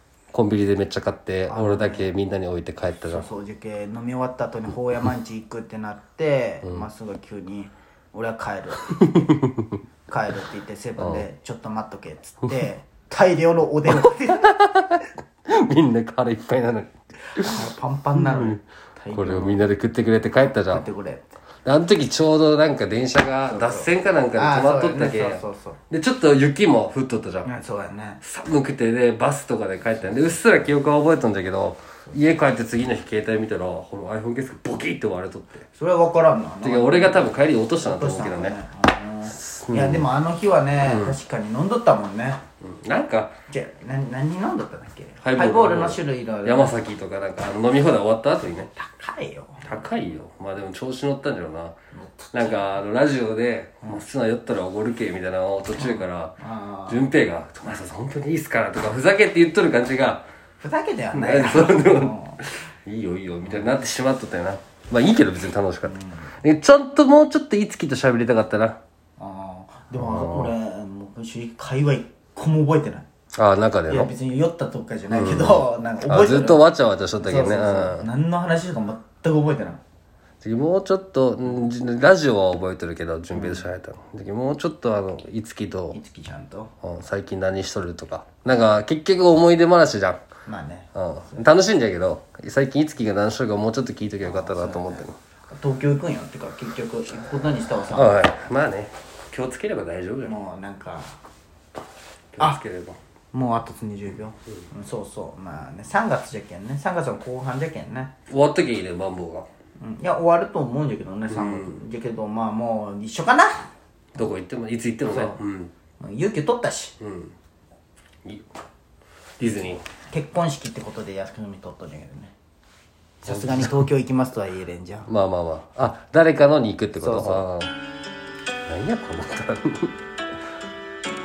コンビニでめっちゃ買って俺だけみんなに置いて帰ったじゃん そう受験飲み終わった後に法 山んち行くってなってまっすぐ急に「俺は帰る」帰るって言ってセブンで「ちょっと待っとけ」っつって大量のおでんをみんな腹いっぱいなのに。パンパンなのに大こ量れをみんなで食ってくれて帰ったじゃ買っんて。くれってあの時ちょうどなんか電車が脱線かなんかで止まっとったけあーそうやねそうそうで、ちょっと雪も降っとったじゃん。うんそうやね寒くてで、バスとかで帰ったんで、うっすら記憶は覚えとんじゃけど、家帰って次の日携帯見たら、この iPhone ケースがボキって割れとって。それは分からんなてか、俺が多分帰り落としたなとどうし思うたけどのね。ねうんいやでもあの日はね確かに飲んどったもんねうんなんか、じゃあな何飲んどったんだっけハハイイボボーールルの種類の山崎とかなんか、あの飲み放題終わった後にね。高いよ高いよまあでも調子乗ったんだろうななんかあのラジオで「まっすぐ酔ったらおごるけ」みたいなのを途中からあ順平が「友達さん本当にいいっすから」とかふざけって言っとる感じがふざけては「ない えなそうでうんもいいよいいよ」みたいになってしまっとったよなまあいいけど別に楽しかった、えちゃんともうちょっといつきと喋りたかったなあーでも俺もう正直会話一個も覚えてないああ中でいやの別に酔ったとかじゃないけどなんか覚あえてずるっとわちゃわちゃしとったけどねそうそうそう何の話とか全く覚えてないうんもうちょっとうんじラジオは覚えてるけど順平と喋ったの、でもうちょっとあのいつきといつきちゃんとうん最近何しとるとかなんか結局思い出話じゃん、まあねうん、楽しいんだけど最近いつきが何しとるかもうちょっと聞いときゃよかったなと思ってる東京行くんやってか結局行くことにしたらさはいまあね気をつければ大丈夫よもうなんか気をつければもうあと20秒、うん、そうそうまあね3月じゃけんね3月の後半じゃけんね、終わったきゃいいねマンボウがうん、いや終わると思うんじゃけどね3月、じゃけどまあもう一緒かなどこ行ってもいつ行ってもねうん勇気取ったし、いいよディズニー結婚式ってことで靖国取ったんだけどねさすがに東京行きますとは言えれんじゃんまあまあまああ誰かのに行くってこそとうそうああなんやこの歌